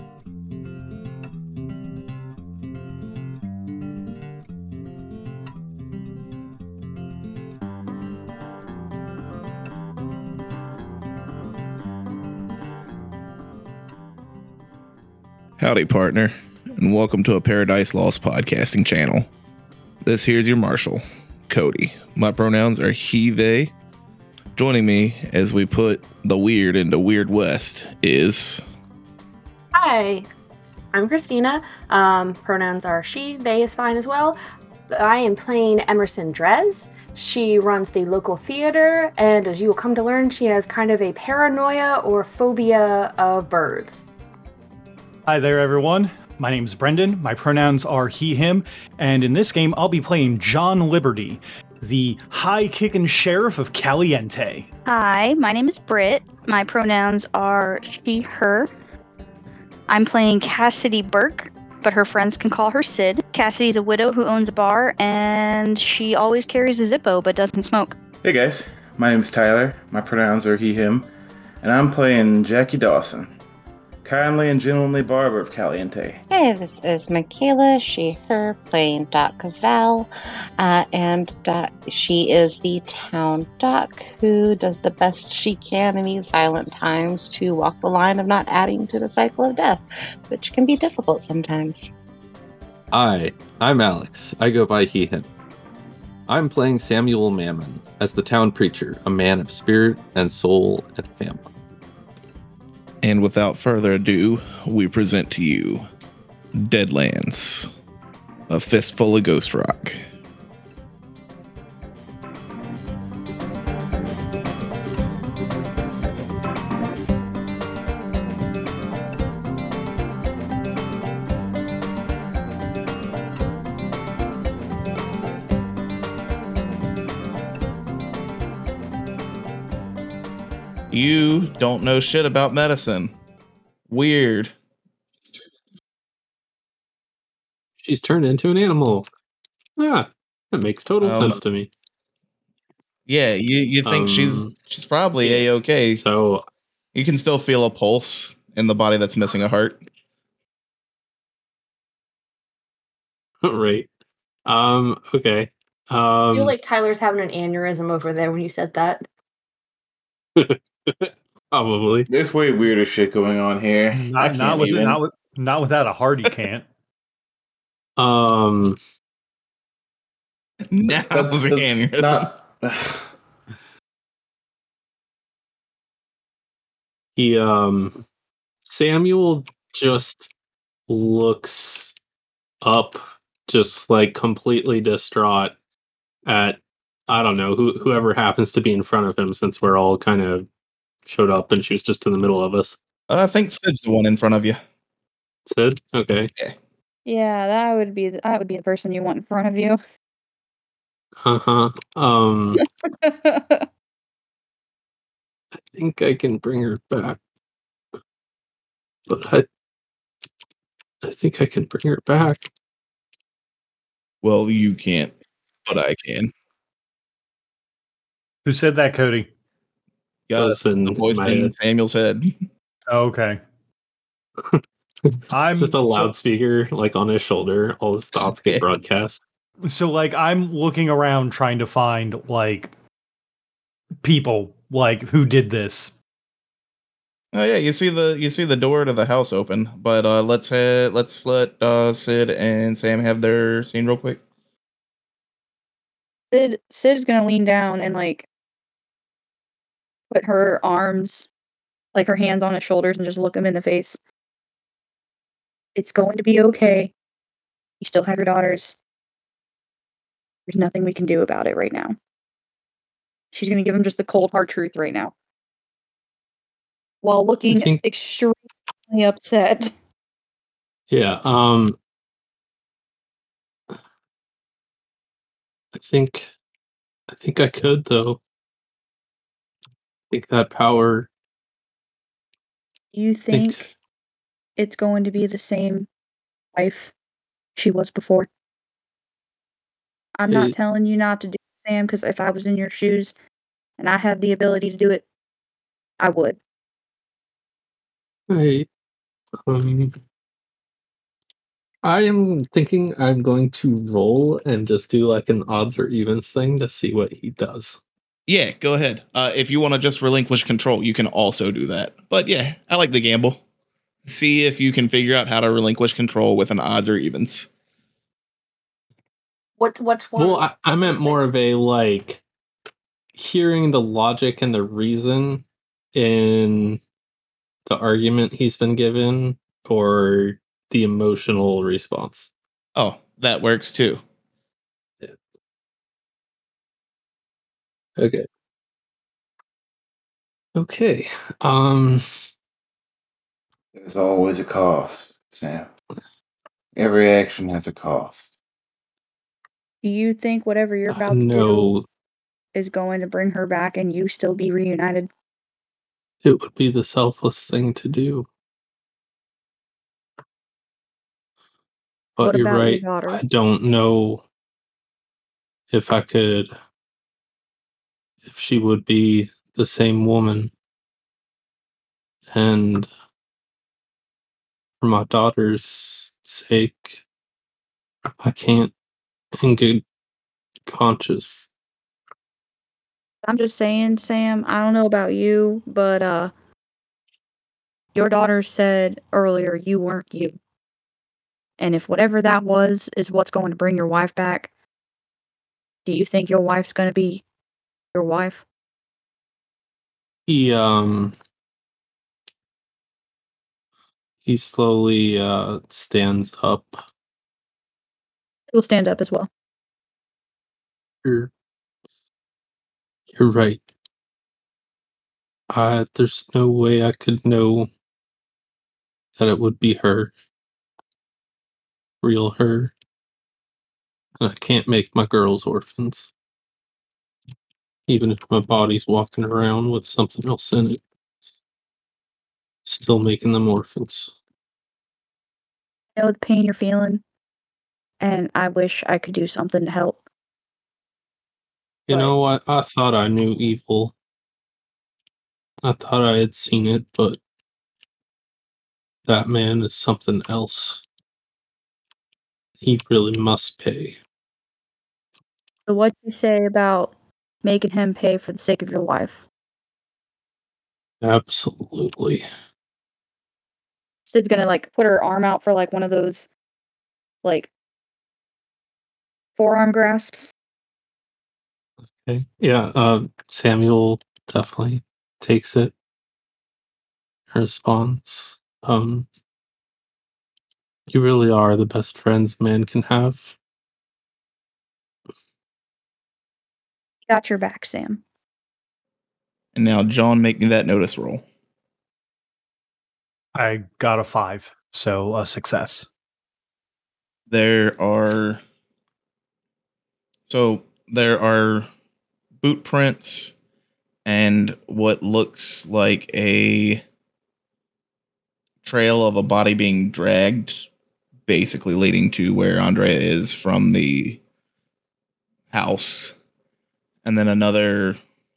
Howdy, partner, and welcome to a Paradise Lost podcasting channel. This here's your marshal, Cody. My pronouns are he, they. Joining me as we put the weird into Weird West is. Hi, I'm Christina. Um, pronouns are she, they is fine as well. I am playing Emerson Drez. She runs the local theater, and as you will come to learn, she has kind of a paranoia or phobia of birds. Hi there, everyone. My name's Brendan. My pronouns are he, him, and in this game, I'll be playing John Liberty, the high kicking sheriff of Caliente. Hi, my name is Britt. My pronouns are she, her. I'm playing Cassidy Burke, but her friends can call her Sid. Cassidy's a widow who owns a bar, and she always carries a Zippo but doesn't smoke. Hey guys, my name's Tyler. My pronouns are he, him, and I'm playing Jackie Dawson, kindly and gentlemanly barber of Caliente. Hey, this is Michaela, she, her, playing Doc Cavell. Uh, and Doc, she is the town doc who does the best she can in these violent times to walk the line of not adding to the cycle of death, which can be difficult sometimes. Hi, I'm Alex. I go by he, him. I'm playing Samuel Mammon as the town preacher, a man of spirit and soul and family. And without further ado, we present to you Deadlands, a fistful of ghost rock. You don't know shit about medicine. Weird. She's turned into an animal. Yeah, that makes total Um, sense to me. Yeah, you, you think she's Um, she's probably a okay. So, You can still feel a pulse in the body that's missing a heart. right. Um, okay. I Um, feel like Tyler's having an aneurysm over there when you said that. probably. There's way weirder shit going on here. Not, can't with, not, with, not without a heart, he can't. Um, Now That's- the that's aneurysm. not- he, um, Samuel just looks up, just like completely distraught at, I don't know, who, whoever happens to be in front of him since we're all kind of showed up and she was just in the middle of us. I think Sid's the one in front of you. Sid? Okay. Yeah, that would be that would be the person you want in front of you. Uh huh. Um, I think I can bring her back, but I, I think I can bring her back. Well, you can't, but I can. Who said that, Cody? Yeah, and in the voice in. Samuel's head. Oh, okay. I'm It's just a so- loudspeaker, like on his shoulder. All his thoughts get broadcast. So, like, I'm looking around trying to find, like, people, like, who did this. Oh yeah, you see the you see the door to the house open, but uh let's head let's let uh Sid and Sam have their scene real quick. Sid Sid's gonna lean down and like put her arms, like her hands on his shoulders, and just look him in the face. It's going to be okay. You still have your daughters. There's nothing we can do about it right now. She's gonna give him just the cold hard truth right now. While looking think- extremely upset. Yeah. Um, I think, I think I could though. I think that power. You Think, think it's going to be the same wife she was before. I'm not It- telling you not to do it, Sam, because if I was in your shoes and I had the ability to do it, I would. I, um, I am thinking I'm going to roll and just do like an odds or evens thing to see what he does. Yeah, go ahead. Uh, if you want to just relinquish control, you can also do that. But yeah, I like the gamble. see if you can figure out how to relinquish control with an odds or evens. What what's one? Well, I, I meant more of a like hearing the logic and the reason in the argument he's been given or the emotional response. Oh, that works too. Okay. Okay. Um There's always a cost, Sam. Every action has a cost. Do you think whatever you're uh, about to do is going to bring her back and you still be reunited? it would be the selfless thing to do. But What you're about your right. daughter? I don't know if I could if she would be the same woman. And for my daughter's sake, I can't in good conscience. I'm just saying, Sam, I don't know about you, but uh your daughter said earlier you weren't you. And if whatever that was is what's going to bring your wife back, do you think your wife's going to be your wife? He um he slowly uh stands up. He'll stand up as well. You're you're right. Uh there's no way I could know that it would be her. Real her. I can't make my girls orphans. Even if my body's walking around with something else in it. Still making them orphans. I know the pain you're feeling, and I wish I could do something to help. You But- know, I, I thought I knew evil. I thought I had seen it, but that man is something else. He really must pay. So what do you say about making him pay for the sake of your wife? Absolutely. Sid's gonna like put her arm out for like one of those like forearm grasps. Okay. Yeah, uh, Samuel definitely takes it. Responds. Um You really are the best friends man can have. Got your back, Sam. And now, John, make me that notice roll. I got a five, so a success. There are so there are boot prints and what looks like a trail of a body being dragged, basically leading to where Andrea is from the house, and then another